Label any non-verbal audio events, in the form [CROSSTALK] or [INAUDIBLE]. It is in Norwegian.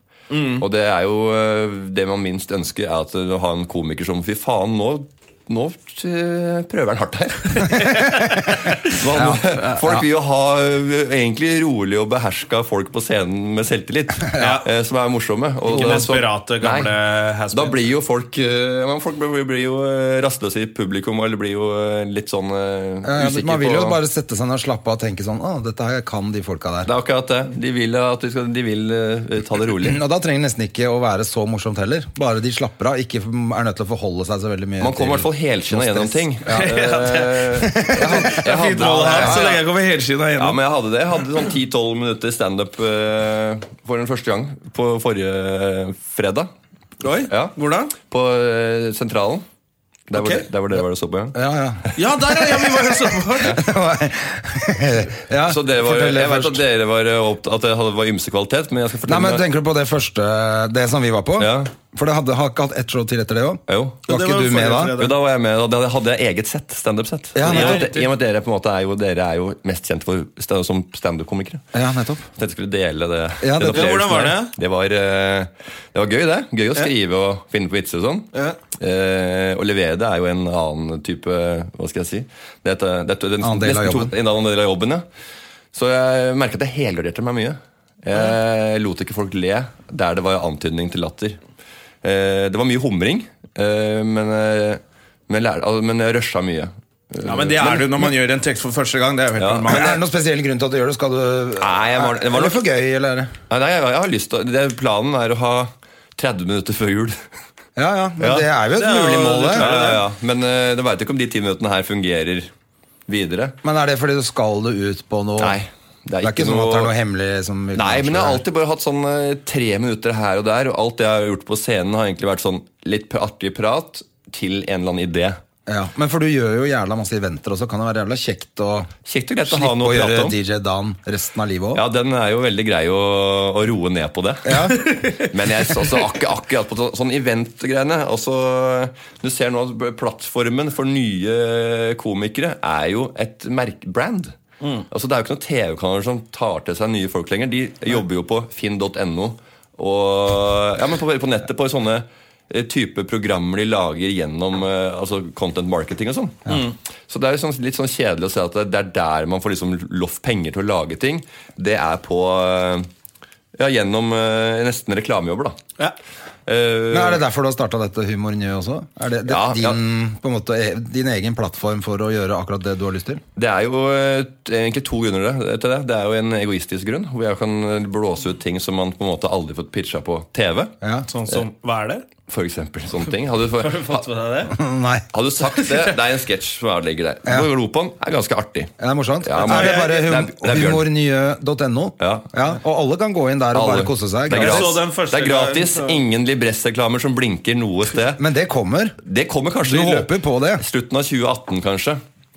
Mm. Og det er jo eh, det man minst ønsker, er at eh, å ha en komiker som Fy faen, nå, nå eh, prøver han hardt her. Hva, folk vil jo ha ø, egentlig rolig og beherska folk på scenen med [LAUGHS] selvtillit. eh, Som er morsomme. og Ikke det er så- desperate, gamle Nei, has-beens. Da blir jo folk ø, men Folk blir, blir jo ø, rastløse i publikum eller blir jo ø, litt sånn ø, Ja, usikre Eh, man vil jo på bare sette seg ned og slappe av og tenke sånn Å, dette her kan de folka der. Det er akkurat det. De vil, at du skal, de vil ø, ta det rolig. Og da trenger det nesten ikke å være så morsomt heller. Bare de slapper av, ikke er nødt til å forholde seg så veldig mye Man kommer i hvert fall helskinna gjennom ting. [LAUGHS] Eh, jeg hadde- jeg Det er hadde- fint mål å ha, ja, så ja. lenge jeg kommer helskinna Ja, gjennom. men jeg hadde det. Jeg hadde sånn 10-12 minutter standup eh, for den første gang på forrige eh, fredag. Oi, Ja. hvordan? På eh, Sentralen. Der hvor, Ok. der hvor dere var og så på. Ja. Ja, Ja, der er jeg! Vi var jo så [LAUGHS] på. ja. [LAUGHS] ja Så det var, fortell det jeg vet først. at dere var eh, opptatt At det hadde- var ymse kvalitet, men jeg skal Nei, fortelle men Tenker du på det første Det som vi var på? Ja. For det hadde, har ikke hatt ett show til etter det òg? Jo. Ja, Var det ikke var jo du med forrige da? fredag. Jo, da var jeg med, da hadde jeg eget sett. Standup-sett. I Ja, og med at- nettopp. i og med at dere på en måte er jo, dere er jo mest kjent for, stand- som standup-komikere. Ja, nettopp. Så jeg skulle dele det. Ja, det- den Ja, opplevelsen hvordan var der. det? Det var, eh, det var gøy, det. Gøy å skrive og finne på vitser og sånn. Eh, å levere det er jo en annen type Hva skal jeg si? Det er, det er den, Annen del av nesten to- jobben. En annen del av jobben, ja. Så jeg merket at jeg helgarderte meg mye. Jeg lot ikke folk le der det var antydning til latter. Eh, det var mye humring, eh, men, eh, men, jeg lærte- altså, men jeg rusha mye. Ja, men det er du når man gjør en tekst for første gang. Det er jo helt Ja. Men normalt. Er det noen spesiell grunn til at du gjør det? Skal du Nei, jeg var- det var Eller nok- for gøy, eller? Nei, nei, jeg, jeg har lyst til å- det, Planen er å ha 30 minutter før jul. Ja, ja, men Ja. det er jo et Det er jo- mulig mål, det det. tror jeg. Ja, ja, ja. Men eh, det veit ikke om de ti minuttene her fungerer videre. Men er det fordi du skal du ut på noe Nei. Det er ikke, sånn at det er noe hemmelig som Nei, men jeg har alltid bare hatt sånn eh, tre minutter her og der, og alt det jeg har gjort på scenen, har egentlig vært sånn litt pr- artig prat til en eller annen idé. ja. Men for du gjør jo jævla masse eventer også. Kan det være jævla kjekt å Kjekt og greit å ha slippe å, noe å prate gjøre om. DJ Dan resten av livet òg? Ja, den er jo veldig grei å, å roe ned på det. [LAUGHS] Men jeg så så akkur, akkurat på så- sånn event-greiene altså, Du ser nå at plattformen for nye komikere er jo et merkebrand. Altså, det er jo ikke noen TV-kanaler som tar til seg nye folk lenger. De jobber jo på finn.no og ja, men på, på nettet på sånne eh, type programmer de lager gjennom eh, altså content marketing og sånn. Så det er jo sånn, litt sånn kjedelig å se at det, det er der man får liksom loff penger til å lage ting. Det er på eh, ja, gjennom eh, nesten reklamejobber, da. Ja. Eh, Men Er det derfor du har starta dette Humor Njø også? Er det, det Ja, ja. din, På en måte, e- din egen plattform for å gjøre akkurat det du har lyst til? Det er jo eh, t- egentlig to grunner det- til det. Det er jo en egoistisk grunn, hvor jeg kan eh, blåse ut ting som man på en måte aldri fått pitcha på TV. Ja. [LAUGHS] Sånn som Hva er det? For eksempel sånne ting. Hadde du, Har du fått med deg [LAUGHS] det? Nei. hadde du sagt det? Det er en sketsj som er- ligger der. Ja. Ja. Glopan er ganske artig. Ja, det er morsomt. Ja, men- er det bare hum Det er- det er Bjørn. humornye.no? Ja. Og alle kan gå inn der og Alle. bare kose seg? Det er Jeg gratis. så den første det er gratis. gangen, så- Ingen libressreklamer som blinker noe sted. Men det kommer. Det kommer kanskje Du i løpet- håper på det. Slutten av 2018, kanskje.